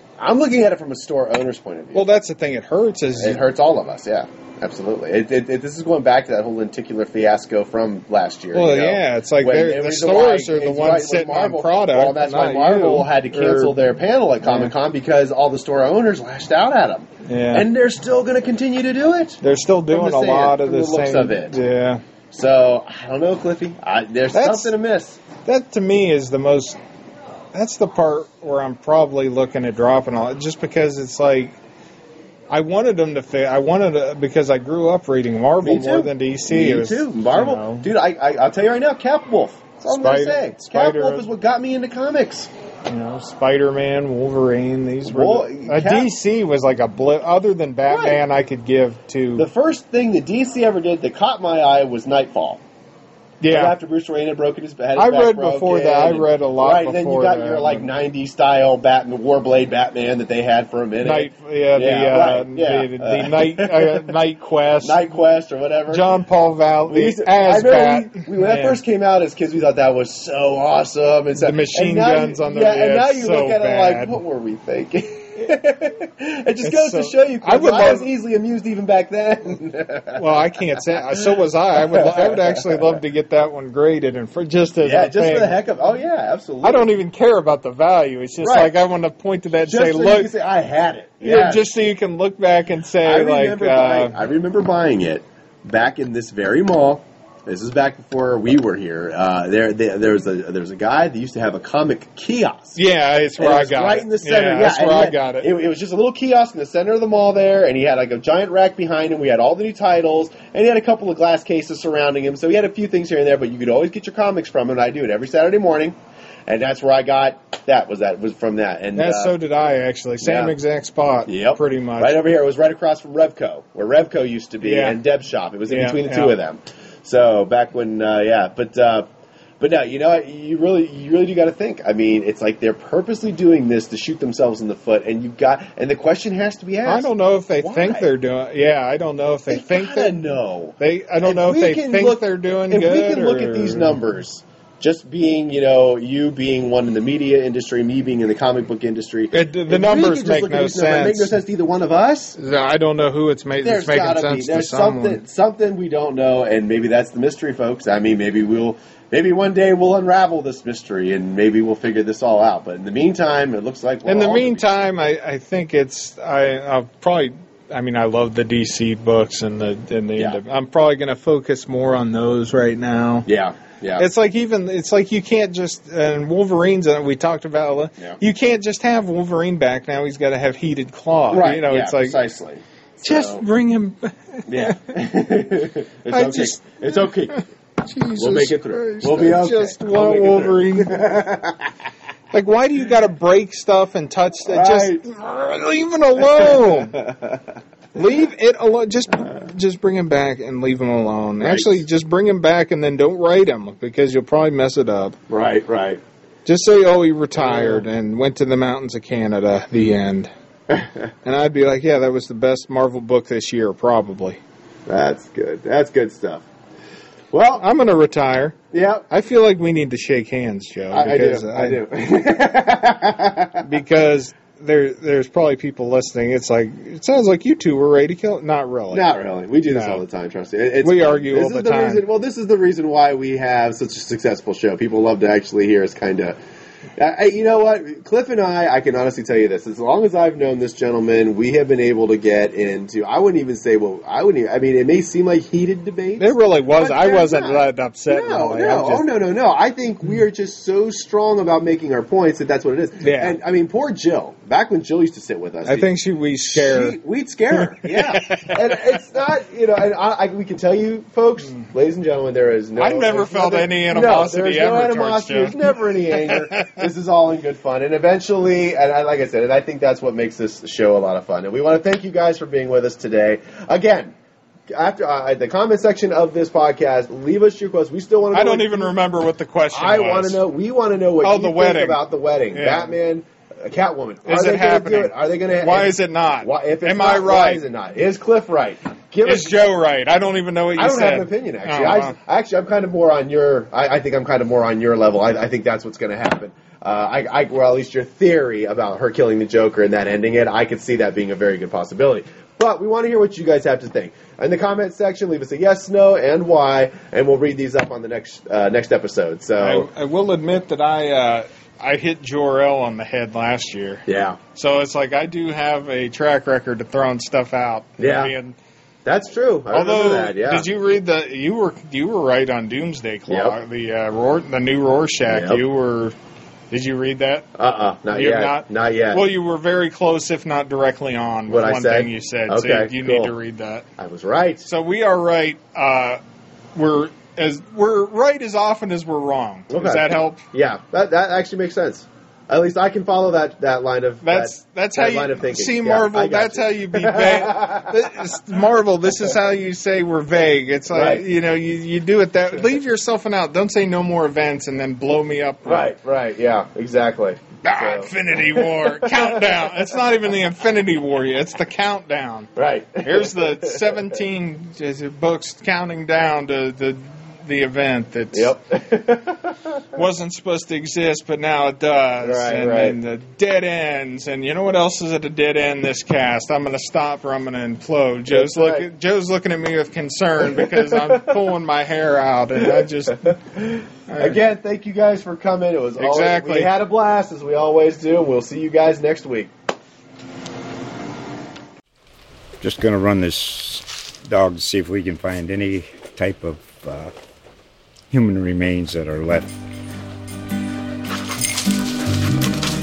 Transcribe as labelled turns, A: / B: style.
A: I'm looking at it from a store owner's point of view.
B: Well, that's the thing. It hurts is
A: it hurts all of us. Yeah, absolutely. It, it, it, this is going back to that whole lenticular fiasco from last year.
B: Well,
A: you know,
B: yeah, it's like
A: when
B: they're- the
A: reason
B: stores are the
A: it's
B: ones
A: when
B: sitting on
A: Marvel,
B: product,
A: Well, that's why
B: not
A: Marvel
B: you.
A: had to cancel their panel at Comic Con because all the store owners lashed out at them,
B: Yeah.
A: and they're still going to continue to do it.
B: they're still
A: the
B: doing a
A: sand,
B: lot of
A: from the
B: the
A: looks
B: same.
A: of it.
B: Yeah,
A: So I don't know, Cliffy. I, there's
B: That's-
A: something amiss.
B: that to me is the most. That's the part where I'm probably looking at dropping all, just because it's like. I wanted them to fit. I wanted to, because I grew up reading Marvel
A: Me too.
B: more than DC.
A: Me
B: It was,
A: too.
B: you
A: Marvel,
B: know.
A: dude. I, I I'll tell you right now, Cap Wolf. That's all I'm
B: Spider-
A: gonna say.
B: Spider-
A: Cap Wolf is what got me into comics.
B: you know, Spider Man, Wolverine. These were
A: Well,
B: the, uh,
A: Cap-
B: DC was like a blip. Other than Batman, I could give to
A: The first thing that DC ever did that caught my eye was Nightfall. Right
B: yeah.
A: After Bruce Wayne had broken his head, his
B: I
A: back
B: read
A: broken,
B: before that. I
A: and-
B: read a lot
A: Right, and then you
B: before
A: got
B: that.
A: your like '90s style Batman, Warblade Batman that they had for a minute,
B: Night, yeah, the,
A: Yeah,
B: uh,
A: right, yeah.
B: the,
A: Uh,
B: the night, uh, night quest.
A: Night Quest or whatever.
B: John Paul
A: We
B: Valley
A: used to- I
B: as
A: remember
B: Bat.
A: we, we- when that
B: Yeah.
A: first came out as kids, we thought that was so awesome. And so,
B: The machine
A: and now
B: guns
A: you,
B: on the-
A: yeah, and
B: yeah,
A: now
B: it's
A: you
B: so
A: look at it
B: bad.
A: like, what were we thinking? it just
B: It's
A: goes to
B: so-
A: show you,
B: I
A: I,
B: would
A: I was
B: love-
A: easily amused even back then.
B: well, I can't say. So was I. I would. I would actually love to get that one graded and for just as
A: yeah,
B: a
A: just
B: thing.
A: for the heck of oh yeah, absolutely.
B: I don't even care about the value. It's just
A: Right.
B: like I want to point to that and
A: just
B: say,
A: so you
B: "Look,
A: can say, I had it.
B: yeah,
A: Yes.
B: just so you can look back and say,
A: I
B: like,
A: remember buying,
B: uh,
A: I remember buying it back in this very mall. This is back before we were here. Uh, there, there, there was a there was a guy that used to have a comic kiosk.
B: yeah, it's
A: And
B: where
A: it
B: I
A: was
B: got
A: right
B: it.
A: in the center.
B: Yeah,
A: Yeah,
B: that's
A: and
B: where
A: he
B: I
A: had-
B: got it.
A: it. was just a little kiosk in the center of the mall there, and he had like a giant rack behind him. We had all the new titles, and he had a couple of glass cases surrounding him. So he had a few things here and there, but you could always get your comics from him. And I do it every Saturday morning, and that's where I got that. Was that was from that? And
B: That's
A: uh,
B: so did I actually. Same
A: yeah.
B: exact spot.
A: Yep.
B: pretty much.
A: Right over here. It was right across from Revco, where Revco used to be,
B: Yeah.
A: and Deb's shop. It was in
B: Yeah,
A: between the
B: yeah.
A: two of them. So back when, uh, yeah, but uh, but no, you know, what? you really, you really do got to think. I mean, it's like they're purposely doing this to shoot themselves in the foot, and you got, and the question has to be asked.
B: I don't know if they
A: Why?
B: think they're doing. Yeah, I don't know if they,
A: They
B: think
A: gotta
B: that
A: know.
B: they. I don't
A: If
B: know if
A: we
B: they
A: can
B: think
A: look-
B: they're doing
A: If
B: good.
A: we can look at
B: or-
A: these numbers, just being, you know, you being one in the media industry, me being in the comic book industry,
B: It- the
A: if we could
B: numbers
A: just
B: make
A: look at
B: no
A: these numbers, it make no
B: sense.
A: sense to either one of us.
B: I don't know who it's, ma-
A: There's
B: it's making
A: gotta
B: sense
A: be.
B: to
A: There's
B: someone.
A: something something we don't know, and maybe that's the mystery, folks. I mean, maybe we'll maybe one day we'll unravel this mystery, and maybe we'll figure this all out. But in the meantime, it looks like we're
B: In the
A: all gonna be-
B: meantime, I, I think it's I I'll probably. I mean, I love the DC books and the and the.
A: Yeah.
B: I'm probably going to focus more on those right now.
A: yeah, yeah,
B: It's like even it's like you can't just and Wolverine's and we talked about a lot-
A: Yeah.
B: you can't just have Wolverine back now. He's got to have heated claw.
A: right.
B: You know,
A: yeah, uh,
B: it's like
A: precisely.
B: just
A: So,
B: bring him. back.
A: yeah. it's
B: I
A: okay.
B: just-
A: it's okay.
B: Jesus
A: We'll make it through.
B: Christ.
A: We'll be
B: I
A: okay.
B: Just
A: We'll
B: want
A: make it through.
B: Wolverine. like, why do you got to break stuff and touch that? Just leave it alone. leave it alone. Just, just bring him back and leave him alone.
A: Right.
B: Actually, just bring him back and then don't write him because you'll probably mess it up.
A: Right, right.
B: Just say, oh, he retired and went to the mountains of Canada. The end. and I'd be like, yeah, that was the best Marvel book this year, probably.
A: That's good. That's good stuff. Well,
B: I'm gonna retire.
A: yeah,
B: I feel like we need to shake hands, Joe.
A: I, I
B: because
A: do. I, do.
B: because there there's probably people listening. It's like it sounds like you two were ready to kill. Not really.
A: Not really. We do this
B: No.
A: all the time. Trust me. It- it's
B: We
A: fun.
B: argue
A: This
B: all
A: is
B: the
A: the
B: time.
A: Reason, well, this is the reason why we have such a successful show. People love to actually hear us. Kind of. you know what, Cliff and I, I can honestly tell you this. As long as I've known this gentleman, we have been able to get into. I wouldn't even say. Well, I wouldn't. Even, I mean, it may seem like heated debates.
B: It really was.
A: But
B: I
A: they're
B: wasn't
A: not.
B: that upset.
A: No,
B: really.
A: no,
B: I'm just-
A: oh no, no, no. I think we are just so strong about making our points that that's what it is.
B: Yeah.
A: And I mean, poor Jill. Back when Jill used to sit with us,
B: I think she we share.
A: she- we'd scare her. Yeah, and it's not you know, and I, I, we can tell you, folks, ladies and gentlemen, there is no.
B: I've never
A: there's
B: felt any
A: no,
B: animosity
A: there's no
B: ever towards
A: animosity.
B: Joe.
A: There's never any anger. this is all in good fun, and eventually, and I, like I said, and I think that's what makes this show a lot of fun. And we want to thank you guys for being with us today again. After uh, the comment section of this podcast, leave us your questions. We still want to.
B: I don't even remember what the question.
A: I
B: was.
A: want to know. We want to know what
B: Oh,
A: you
B: the
A: think
B: wedding.
A: about the wedding.
B: Yeah.
A: Batman, uh, Catwoman.
B: Is
A: Are they
B: it
A: gonna
B: happening?
A: Do it? Are they going to?
B: Why is it not?
A: Why, if it's
B: Am
A: not,
B: I
A: Why
B: right?
A: is it not? Is Cliff right? Give
B: Is
A: us.
B: Joe right? I don't even know what you
A: I don't
B: said.
A: have an opinion actually.
B: Oh,
A: I
B: wow.
A: just- actually I'm kind of more on your. I, I think I'm kind of more on your level. I, I think that's what's going to happen. Uh, I, I, well, at least your theory about her killing the Joker and that ending it, I could see that being a very good possibility. But we want to hear what you guys have to think. In the comment section, leave us a yes, no, and why, and we'll read these up on the next uh, next episode. So,
B: I, I will admit that I uh, I hit Jor El on the head last year,
A: yeah,
B: so it's like I do have a track record of throwing stuff out.
A: Yeah.
B: And-
A: that's true. I
B: although,
A: remember that, yeah.
B: did you read the you were you were right on Doomsday Clock,
A: Yep.
B: the uh, Roar, the new Rorschach.
A: Yep.
B: You were. Did you read that?
A: Uh-uh, not
B: You're
A: yet.
B: not-
A: Not, yet.
B: Well, you were very close, if not directly on, with
A: What I
B: one
A: said?
B: thing you said. so
A: Okay,
B: you
A: cool.
B: need to read that.
A: I was right.
B: So we are right. Uh, we're as we're right as often as we're wrong.
A: Okay.
B: Does that help?
A: Yeah, that that actually makes sense. At least I can follow that that line of
B: That's
A: that,
B: that's
A: that
B: how
A: line
B: you
A: of thinking.
B: see
A: Yeah,
B: Marvel.
A: I got
B: that's how you be vague. This- Marvel. This is how you say we're vague. It's like
A: Right.
B: you know you, you do it that leave yourself an out. Don't say no more events and then blow me up. with,
A: Right, right, yeah, exactly.
B: "Ah,
A: So-
B: Infinity War countdown. It's not even the Infinity War yet. It's the countdown.
A: Right.
B: Here's the 17 is it books counting down to the the event that
A: Yep.
B: wasn't supposed to exist, but now it does.
A: Right,
B: and
A: right.
B: then the dead ends. And you know what else is at a dead end this cast? I'm going to stop or I'm going to implode. Joe's,
A: That's
B: look,
A: right.
B: Joe's looking at me with concern because I'm pulling my hair out. And I just.
A: Again, thank you guys for coming. It was always-
B: Exactly.
A: we had a blast as we always do. We'll see you guys next week.
C: Just going to run this dog to see if we can find any type of uh, human remains that are left.